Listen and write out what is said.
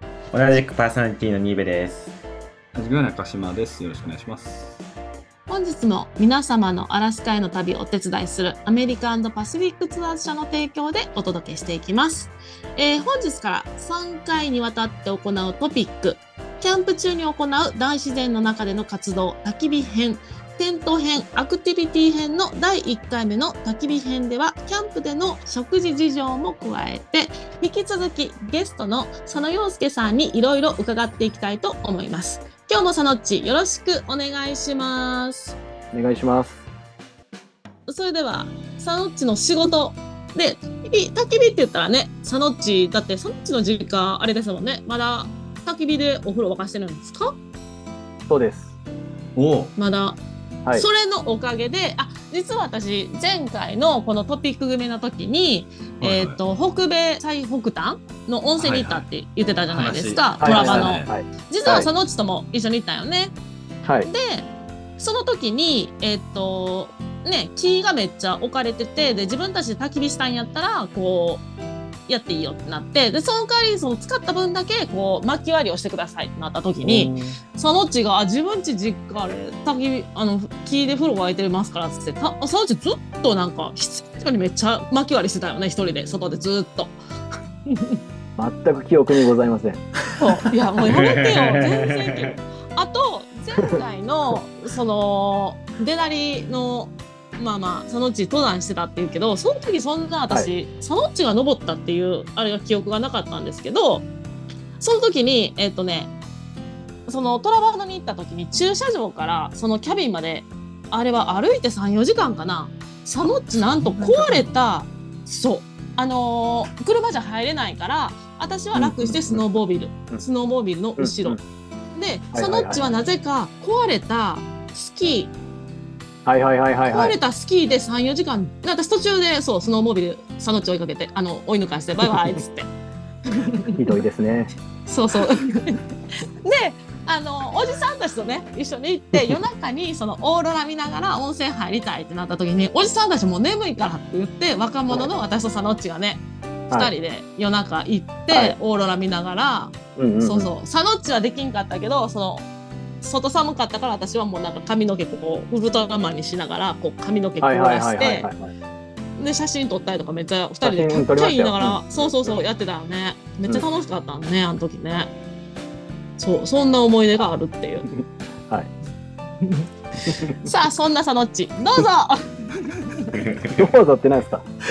同じくパーソナリティのニーベです。はじめ中島です。よろしくお願いします。本日も皆様のアラスカへの旅をお手伝いするアメリカパシフィックツアーズ社の提供でお届けしていきます。えー本日から3回にわたって行うトピック、キャンプ中に行う大自然の中での活動、焚き火編、テント編、アクティビティ編の第1回目の焚き火編では、キャンプでの食事事情も加えて、引き続きゲストの佐野洋介さんにいろいろ伺っていきたいと思います。今日も佐野っちよろしくお願いします。お願いします。それでは佐野っちの仕事で焚き火焚き火って言ったらね佐野っちだって佐野っちの実家あれですもんねまだ焚き火でお風呂沸かしてるんですか？そうです。おお、まだ、はい。それのおかげであ実は私前回のこのトピック組の時に、はいはい。えっ、と北米最北端の温泉に行ったって言ってたじゃないですか、はいはい。トラバの、はいはい。はい。実は佐野っちとも一緒に行ったよね、はい。でその時にえっとね木がめっちゃ置かれててで自分たちで焚き火したんやったらこうやっていいよってなってでその代わりその使った分だけこう薪割りをしてくださいってなった時に、そのっちがあ自分ち実家あれ焚き火あの木で風呂沸いてますからっつってたそのうちずっとなんか室内にめっちゃ薪割りしてたよね一人で外でずっと。全く記憶にございません。そういやもうやめてよ全然 あと前回のその出なりのまあまあそのうち登山してたって言うけどその時そんな私、そのうちが登ったっていうあれが記憶がなかったんですけどその時にえっ、とねそのトラバードに行った時に駐車場からそのキャビンまであれは歩いて34時間かな。そのうちなんと壊れたそう。あのー車じゃ入れないから私は楽してスノーボービル、うん。スノーモービルの後ろ、で、はいそのうちはなぜか壊れたスキはいはいはいはいー、はい。壊れたスキーで3、4時間、私途中でそう、スノーモービル、佐野っち追いかけて、あの、追い抜かして、バイバイっつって。ひどいですね。そうそう。で、あの、おじさんたちとね、一緒に行って、夜中にそのオーロラ見ながら温泉入りたいってなった時に、おじさんたちもう眠いからって言って、若者の私と佐野っちがね、二、はい人で夜中行って、はいオーロラ見ながら、うんうんんそうそう。佐野っちはできんかったけど、その、外寒かったから私はもうなんか髪の毛こうウルトラマンにしながらこう髪の毛凍らして。で写真撮ったりとかめっちゃ二人で写かっちゃ真撮りましたよ言いながらそうそうそうやってたよねめっちゃ楽しかったねあの時ねそうそんな思い出があるっていう はい。さあそんな佐野っちどうぞどうぞってないですか？